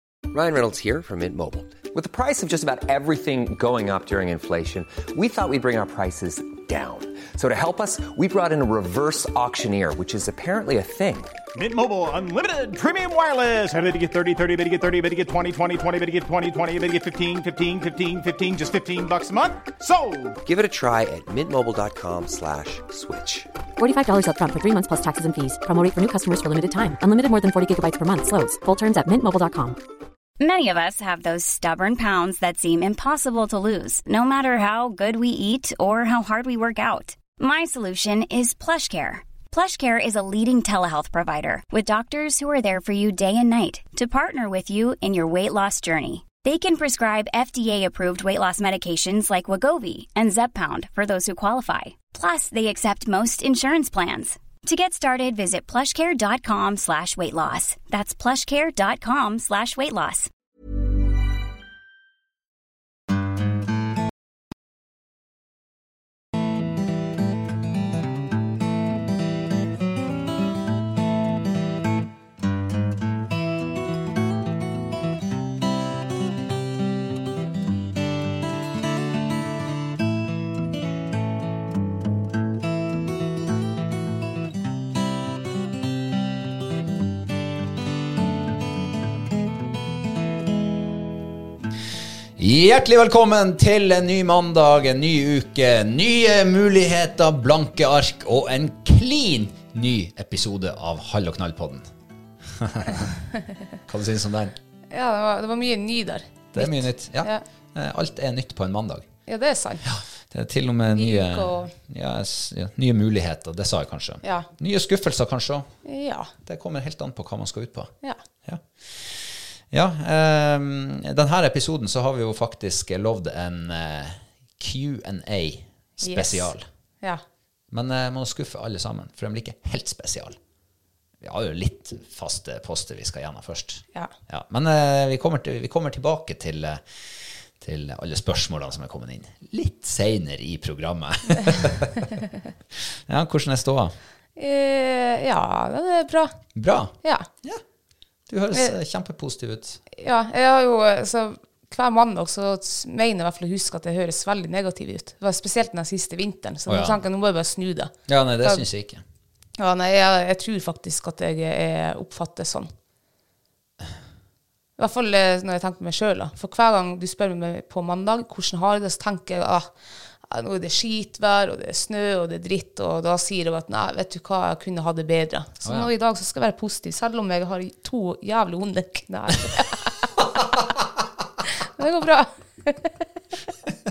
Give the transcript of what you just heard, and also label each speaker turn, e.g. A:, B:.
A: Ryan Reynolds here from Mint Mobile. With the price of just about everything going up during inflation, we thought we'd bring our prices down. So to help us, we brought in a reverse auctioneer, which is apparently a thing.
B: Mint Mobile unlimited premium wireless. Ready to get 30, 30, bet you get 30, bet you get 20, 20, 20, bet you get 20, 20, bet you get 15, 15, 15, 15 just 15 bucks a month. So,
A: Give it a try at mintmobile.com slash switch.
C: $45 up front for three months plus taxes and fees. Promo rate for new customers for limited time. Unlimited more than 40 gigabytes per month. Slows. Full terms at mintmobile.com.
D: Many of us have those stubborn pounds that seem impossible to lose, no matter how good we eat or how hard we work out. My solution is PlushCare. PlushCare is a leading telehealth provider with doctors who are there for you day and night to partner with you in your weight loss journey. They can prescribe FDA-approved weight loss medications like Wagovi and Zepbound for those who qualify. Plus, they accept most insurance plans. To get started, visit plushcare.com slash weight loss. That's plushcare.com slash weight loss.
E: Hjertelig velkommen til en ny mandag, en ny uke, nye muligheter, blanke ark og en klin ny episode av Hall og knall-podden. Hva du synes du om den?
F: Ja, det var, det var mye ny der.
E: Det er mye nytt. Ja.
F: Ja.
E: Eh, Alt er nytt på en mandag.
F: Ja, det er sant.
E: Det er til og med nye,
F: Uke og-
E: ja, s- ja, nye muligheter, det sa jeg kanskje.
F: Ja.
E: Nye skuffelser kanskje òg.
F: Ja.
E: Det kommer helt an på hva man skal ut på.
F: ja.
E: Ja. ja eh, denne episoden så har vi jo faktisk lovd en eh, Q&A spesial.
F: ja.
E: Men eh, jeg må skuffe alle sammen, for de blir ikke helt spesial. Vi har jo litt faste poster vi skal gjennom først.
F: Ja.
E: men eh, vi, kommer til, vi kommer tilbake til, eh, til alle spørsmålene som er kommet inn litt seinere i programmet. ja, hvordan er ståa?
F: Eh, ja, det er bra.
E: Bra.
F: Ja.
E: Ja. Du høres eh, kjempepositiv ut.
F: ja. Jeg har jo eh, så hver mandag så s- mener jeg i hvert fall å huske at det høres veldig negativt ut. Det var spesielt den siste vinteren. Så
E: Å,
F: nå
E: ja.
F: tenker jeg nå må jeg bare snu det.
E: Ja, nei, det
F: Da-
E: syns jeg ikke.
F: Ja, nei, jeg, jeg tror faktisk at jeg er oppfattes sånn. I hvert fall eh, når jeg tenker på meg sjøl. For hver gang du spør meg på mandag hvordan har jeg det, så tenker jeg ah, ah, nå er det skitvær, og det er snø, og det er dritt. Og da sier jeg at nei, vet du hva, jeg kunne ha det bedre. Så
E: Å, ja.
F: nå i dag så skal jeg være positiv, selv om jeg har to jævlig vonde knær. det går bra.